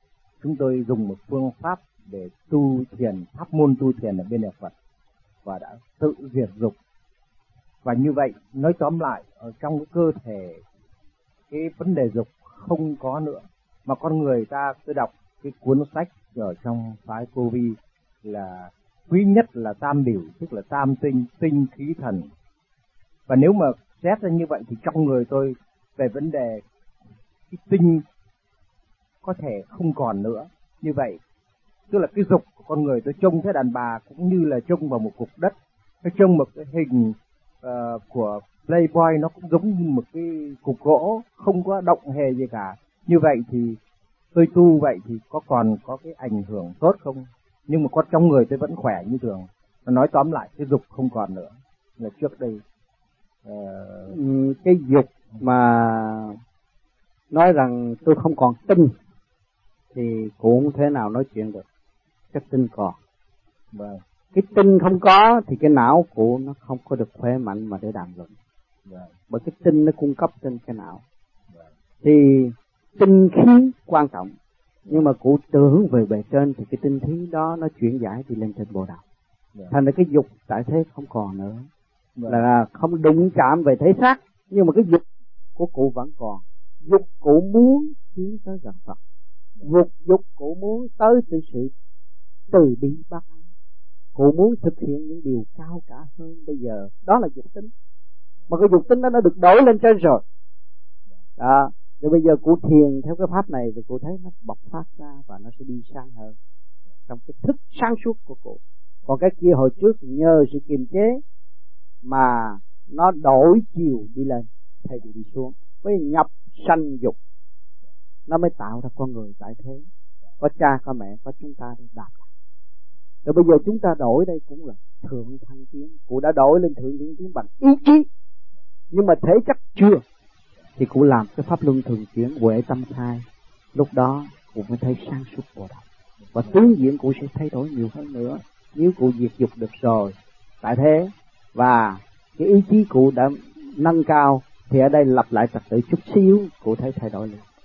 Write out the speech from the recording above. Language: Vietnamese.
chúng tôi dùng một phương pháp để tu thiền, pháp môn tu thiền ở bên nhà Phật và đã tự diệt dục. Và như vậy, nói tóm lại, ở trong cái cơ thể, cái vấn đề dục không có nữa. Mà con người ta tôi đọc cái cuốn sách ở trong phái cô vi là quý nhất là tam biểu, tức là tam tinh tinh khí thần. Và nếu mà xét ra như vậy thì trong người tôi về vấn đề cái tinh có thể không còn nữa. Như vậy tức là cái dục của con người tôi trông thấy đàn bà cũng như là trông vào một cục đất. Tôi trông một cái hình uh, của playboy nó cũng giống như một cái cục gỗ không có động hề gì cả. Như vậy thì tôi tu vậy thì có còn có cái ảnh hưởng tốt không? Nhưng mà con trong người tôi vẫn khỏe như thường. Nói tóm lại cái dục không còn nữa. Là trước đây uh... cái dục mà nói rằng tôi không còn tin thì cũng thế nào nói chuyện được. Cái tinh còn. Và cái tinh không có thì cái não của nó không có được khỏe mạnh mà để đàm luận. Bởi cái tinh nó cung cấp trên cái não. Thì tinh khí quan trọng. Nhưng mà cụ tưởng về bề trên thì cái tinh khí đó nó chuyển giải thì lên trên bộ đạo thành ra cái dục tại thế không còn nữa. Là không đụng chạm về thể xác. Nhưng mà cái dục của cụ vẫn còn. Dục cụ muốn tiến tới gần Phật dục dục cụ muốn tới sự sự từ bi bác cụ muốn thực hiện những điều cao cả hơn bây giờ. Đó là dục tính. Mà cái dục tính đó nó được đổi lên trên rồi. Đó. Rồi bây giờ cụ thiền theo cái pháp này rồi cụ thấy nó bộc phát ra và nó sẽ đi sang hơn. Trong cái thức sáng suốt của cụ. Còn cái kia hồi trước nhờ sự kiềm chế mà nó đổi chiều đi lên, thay vì đi xuống. Với nhập sanh dục nó mới tạo ra con người tại thế. Có cha, có mẹ, có chúng ta để đạt rồi bây giờ chúng ta đổi đây cũng là thượng thăng tiến. Cụ đã đổi lên thượng thăng tiến bằng ý chí. Nhưng mà thể chất chưa, thì cụ làm cái pháp luân thường chuyển huệ tâm thai. Lúc đó cụ mới thấy sáng suốt của đạo và tướng diện cụ sẽ thay đổi nhiều hơn nữa. Nếu cụ diệt dục được rồi, tại thế, và cái ý chí cụ đã nâng cao, thì ở đây lặp lại trật tự chút xíu, cụ thấy thay đổi liền